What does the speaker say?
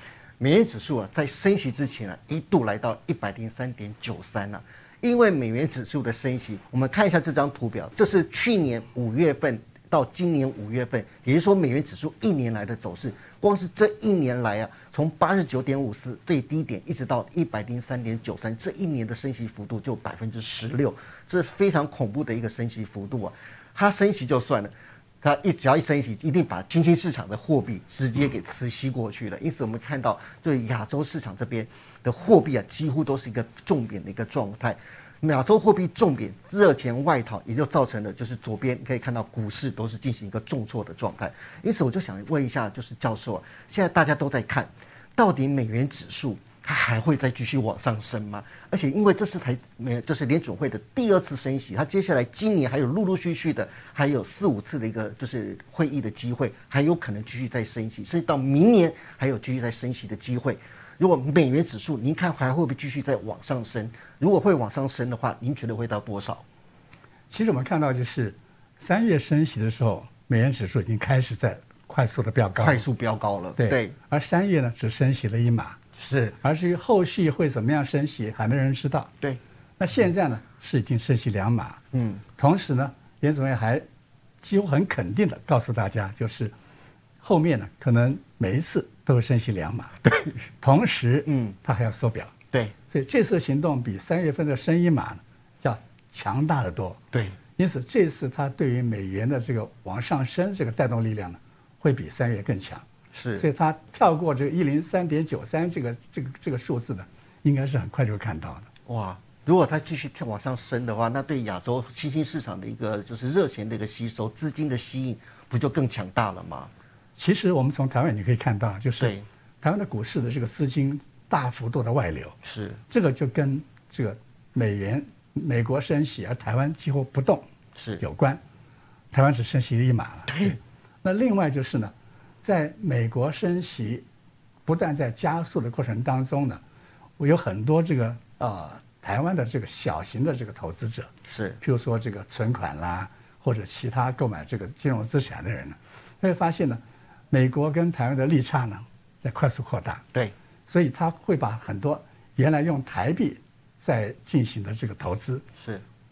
美元指数啊，在升息之前啊，一度来到一百零三点九三啊。因为美元指数的升息，我们看一下这张图表，这是去年五月份到今年五月份，也就是说美元指数一年来的走势。光是这一年来啊，从八十九点五四最低点一直到一百零三点九三，这一年的升息幅度就百分之十六，这是非常恐怖的一个升息幅度啊！它升息就算了。它一只要一升息，一定把新兴市场的货币直接给磁吸过去了。因此，我们看到对亚洲市场这边的货币啊，几乎都是一个重贬的一个状态。亚洲货币重贬，热钱外逃，也就造成了就是左边可以看到股市都是进行一个重挫的状态。因此，我就想问一下，就是教授啊，现在大家都在看，到底美元指数它还会再继续往上升吗？而且因为这是才没有，就是联准会的第二次升息，它接下来今年还有陆陆续续的还有四五次的一个就是会议的机会，还有可能继续再升息，甚至到明年还有继续再升息的机会。如果美元指数您看还会不会继续再往上升？如果会往上升的话，您觉得会到多少？其实我们看到，就是三月升息的时候，美元指数已经开始在快速的飙高，快速飙高了，对，而三月呢，只升息了一码，是，而至于后续会怎么样升息，还没人知道。对，那现在呢，是已经升息两码，嗯，同时呢，联总会还几乎很肯定的告诉大家，就是后面呢，可能每一次都会升息两码，对，同时，嗯，它还要缩表，对，所以这次行动比三月份的升一码呢要强大的多，对，因此这次它对于美元的这个往上升这个带动力量呢，会比三月更强，所是，以它跳过这个一零三点九三这个这个这个数字呢，应该是很快就会看到的。哇！如果它继续跳往上升的话，那对亚洲新兴市场的一个就是热钱的一个吸收、资金的吸引，不就更强大了吗？其实我们从台湾你可以看到，就是对台湾的股市的这个资金大幅度的外流，是，这个就跟这个美元美国升息，而台湾几乎不动是有关。台湾只升息一码了。对。那另外就是呢，在美国升息不断在加速的过程当中呢，我有很多这个呃台湾的这个小型的这个投资者，是，譬如说这个存款啦，或者其他购买这个金融资产的人呢，他会发现呢，美国跟台湾的利差呢在快速扩大，对，所以他会把很多原来用台币在进行的这个投资，是，